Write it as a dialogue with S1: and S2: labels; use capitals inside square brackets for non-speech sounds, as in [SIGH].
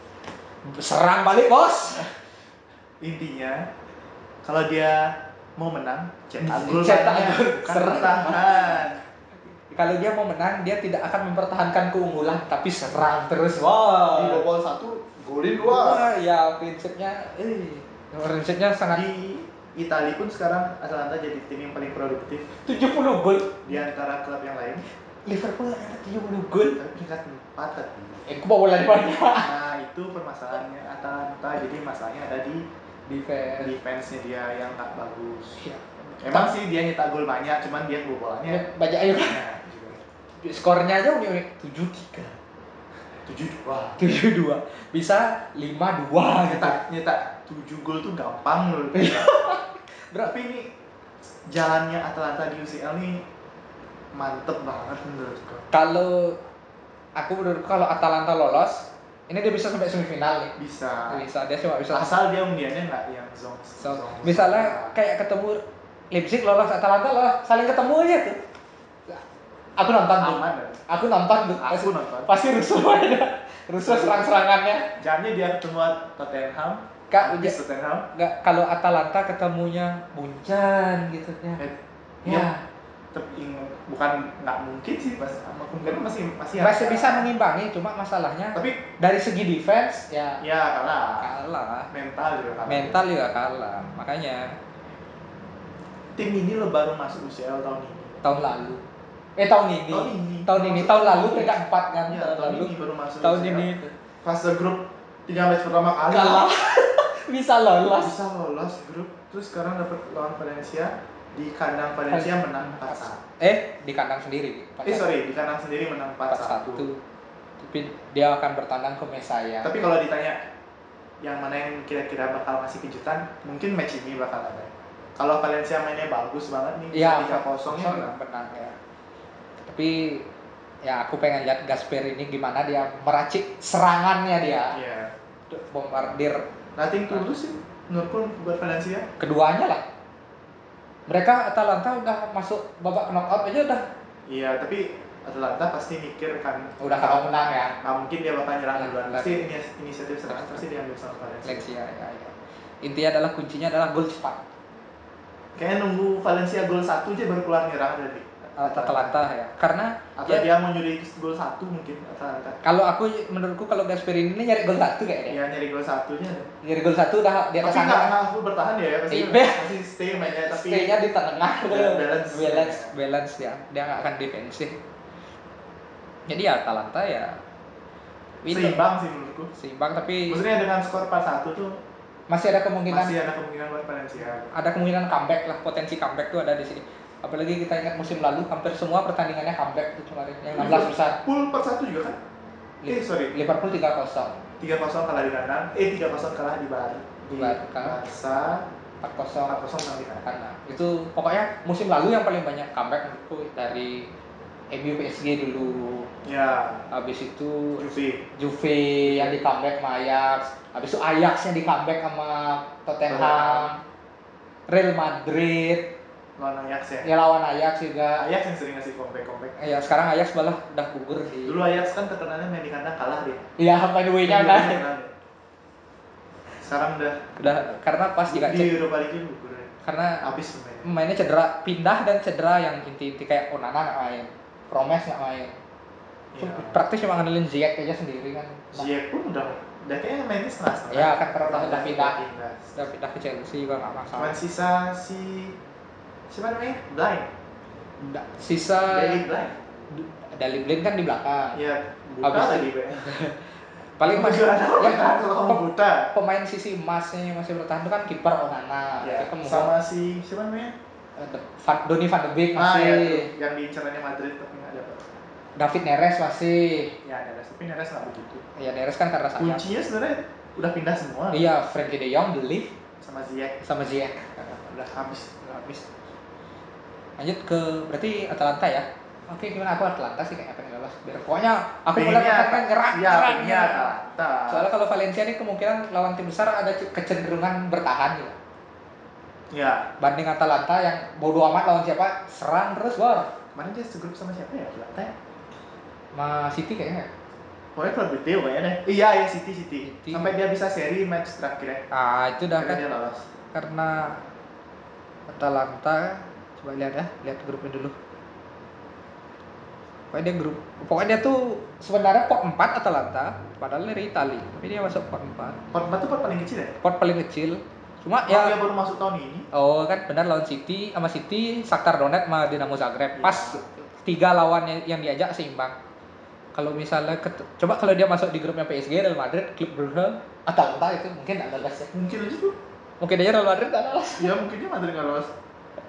S1: serang balik bos
S2: intinya kalau dia mau menang cetak gol
S1: Cetak
S2: banyak, Kan
S1: gol.
S2: bukan
S1: Serang.
S2: bertahan
S1: kalau dia mau menang dia tidak akan mempertahankan keunggulan tapi serang terus wow
S2: bobol satu golin
S1: Wah, ya prinsipnya eh prinsipnya sangat
S2: di Italia pun sekarang Atalanta jadi tim yang paling produktif
S1: 70 gol
S2: di antara klub yang lain
S1: Liverpool ada 70 gol
S2: tapi peringkat empat tapi
S1: eh kebobolan banyak
S2: nah itu permasalahannya Atalanta jadi masalahnya ada di
S1: defense
S2: defense-nya dia yang nggak bagus
S1: Iya.
S2: Emang sih dia nyetak gol banyak, cuman dia kebobolannya.
S1: Baca ayo
S2: Nah,
S1: skornya aja Uni Uni 7-3
S2: tujuh dua.
S1: 7-2 bisa 5-2 gitu.
S2: Nyetak nyetak tujuh gol tuh gampang loh.
S1: [LAUGHS] Bro,
S2: Tapi ini jalannya Atalanta di UCL ini mantep banget menurutku.
S1: kalau aku menurutku kalau Atalanta lolos, ini dia bisa sampai semifinal nih.
S2: Bisa.
S1: Bisa dia cuma bisa.
S2: Asal dia undiannya nggak yang zong.
S1: So, Iya. misalnya kayak ketemu Leipzig lolos, Atalanta lolos, saling ketemu aja tuh. Aku nonton tuh.
S2: aman kan?
S1: Aku nonton tuh.
S2: Aku nonton.
S1: Pasti rusuh [LAUGHS] aja. Rusuh serang-serangannya.
S2: Jamnya dia ketemu Tottenham.
S1: Kak,
S2: habis Tottenham.
S1: nggak kalau Atalanta ketemunya Muncan gitu ya.
S2: Eh,
S1: Ya,
S2: Tapi ing- bukan nggak mungkin sih pas sama Kungkren masih masih
S1: Ya, masih
S2: ada.
S1: bisa mengimbangi, cuma masalahnya
S2: Tapi
S1: dari segi defense ya
S2: ya kalah.
S1: kalah.
S2: Mental juga kalah.
S1: mental juga kalah makanya
S2: Tim ini lo baru masuk UCL tahun ini.
S1: tahun lalu eh tahun ini
S2: Tahun ini.
S1: tahun ini tahun lalu peringkat empat kan
S2: Iya,
S1: tahun
S2: tahun
S1: lalu
S2: ini baru masuk
S1: tahun
S2: UCL.
S1: ini
S2: fase grup tiga match pertama kali.
S1: kalah Iya. [LAUGHS] bisa lolos
S2: Bisa lolos grup. Terus sekarang dapat lawan Valencia di kandang Valencia menang 4-1.
S1: eh di kandang sendiri
S2: Eh sorry, di kandang sendiri menang 4-1.
S1: satu tapi dia akan bertandang ke ya. Mesaya
S2: Tapi kalau ditanya yang mana yang kira-kira bakal masih kejutan, mungkin match ini bakal ada. Kalau Valencia mainnya bagus banget nih,
S1: Iya,
S2: 3-0 nya menang.
S1: menang ya tapi ya aku pengen lihat Gasper ini gimana dia meracik serangannya dia
S2: Iya.
S1: bombardir
S2: Nothing to lose sih menurutku buat Valencia.
S1: keduanya lah mereka Atalanta udah masuk babak knockout aja udah
S2: Iya, tapi Atalanta pasti mikir kan
S1: udah kalau menang ya
S2: nggak mungkin dia bakal nyerang duluan.
S1: Nah,
S2: Pasti ini- inisiatif serangan pasti diambil sama Valencia.
S1: Lexia ya, ya. intinya adalah kuncinya adalah gol cepat
S2: Kayaknya nunggu Valencia gol satu aja baru keluar nyerang dari
S1: Atalanta ya karena
S2: Atau
S1: ya,
S2: dia mau nyuri gol satu mungkin Atalanta.
S1: kalau aku menurutku kalau Gasperini ini nyari gol satu kayaknya
S2: Iya nyari gol satunya.
S1: nyari gol satu udah di atas
S2: Tapi nggak
S1: sana
S2: nggak full bertahan dia ya, pasti
S1: Iya.
S2: pasti stay mainnya tapi
S1: stay-nya di tengah
S2: Iya, balance.
S1: balance balance ya dia nggak akan defensif jadi ya Atalanta ya itu
S2: seimbang sih menurutku.
S1: seimbang tapi
S2: Maksudnya dengan skor 4-1 tuh
S1: masih ada kemungkinan
S2: masih ada kemungkinan buat Valencia.
S1: ada kemungkinan comeback lah potensi comeback tuh ada di sini apalagi kita ingat musim lalu hampir semua pertandingannya comeback tuh kemarin yang 16 besar
S2: Full 4-1 juga kan?
S1: Iya.
S2: Eh sorry,
S1: Liverpool 3-0
S2: 3-0 kalah di kandang, eh 3-0 kalah di Bar di
S1: Barca.
S2: Barca,
S1: 4-0
S2: 4-0 kalah di kandang.
S1: karena itu pokoknya musim lalu yang paling banyak comeback menurutku dari MU PSG dulu
S2: Ya,
S1: habis itu
S2: Juve.
S1: Juve yang di comeback sama Ajax habis itu Ajax yang di comeback sama Tottenham Real Madrid
S2: lawan Ajax ya. Iya,
S1: ya lawan Ajax juga
S2: Ajax yang sering ngasih comeback-comeback.
S1: ya sekarang Ajax malah udah gugur sih
S2: Dulu Ajax kan terkenalnya main di kandang kalah dia.
S1: ya by the way-nya
S2: Dulu
S1: udah
S2: terkenal dia. kan Sekarang udah
S1: udah karena pas Hmm, juga
S2: di Europa League gugur.
S1: karena
S2: Habis pemainnya.
S1: mainnya cedera pindah dan cedera yang inti-inti kayak Onana nggak main Promes nggak main
S2: Ya.
S1: praktis cuma ngandelin Ziyech aja sendiri kan
S2: Ziyech pun udah udah kayaknya mainnya setengah-setengah.
S1: Ya, kan karena udah- udah pindah. Ah.
S2: pindah.
S1: udah pindah ke Chelsea juga nggak
S2: Cuman
S1: masalah
S2: sisa si siapa namanya? Blind.
S1: Nggak, sisa
S2: Daily Blind.
S1: Dali Blind kan di belakang
S2: Ya, buta
S1: Habis Iya,
S2: lagi, Be.
S1: paling
S2: Emang
S1: masih
S2: juga ada orang
S1: Ya.
S2: kan kalau kamu buta.
S1: pemain sisi emasnya yang masih bertahan itu kan kiper Onana
S2: Ya,
S1: ketemu
S2: sama si siapa namanya?
S1: eh, De- Van- Donny van de Beek
S2: Ah,
S1: masih
S2: ya, tuh, yang diincarannya Madrid tapi nggak dapat.
S1: David Neres masih
S2: Ya, Neres, tapi Neres nggak begitu.
S1: ya Neres kan karena sayap
S2: Kuncinya sebenarnya udah pindah semua
S1: iya Frankie de Jong beli
S2: sama Ziyech.
S1: sama Ziyech
S2: Udah habis.
S1: habis lanjut ke berarti Atalanta ya oke gimana aku Atalanta sih kayak pengen lolos biar pokoknya aku mulai
S2: Pengennya-
S1: akan nyerang
S2: Ya,
S1: nyerang,
S2: pinginnya
S1: nyerang.
S2: Atalanta.
S1: gitu. soalnya kalau Valencia ini kemungkinan lawan tim besar ada c- kecenderungan bertahan gitu
S2: Ya,
S1: banding Atalanta yang bodo amat lawan siapa serang terus gol
S2: kemarin dia segrup sama siapa ya? Atalanta. ya?
S1: sama City kayaknya
S2: Pokoknya klub gede pokoknya deh. Iya, ya City, City.
S1: City.
S2: Sampai dia bisa seri match terakhir ya.
S1: ah itu udah
S2: Akhirnya
S1: kan
S2: dia lolos.
S1: karena Atalanta coba lihat ya lihat grupnya dulu pokoknya dia grup pokoknya dia tuh sebenarnya pot 4 Atalanta padahal dari Itali tapi dia masuk pot 4
S2: Pot empat tuh pot paling kecil ya?
S1: pot paling kecil cuma
S2: Ya.
S1: ya
S2: Dia baru masuk tahun ini.
S1: oh kan benar lawan City sama City Shakhtar Donetsk sama Dinamo Zagreb
S2: Iya.
S1: pas tiga lawannya yang diajak seimbang kalau misalnya ket- coba kalau dia masuk di grupnya PSG Real Madrid Club Brugge Atalanta itu mungkin nggak lolos ya
S2: Mungkin aja tuh. Iya,
S1: mungkin aja Real Madrid nggak lolos
S2: Ya mungkin dia Madrid nggak lolos.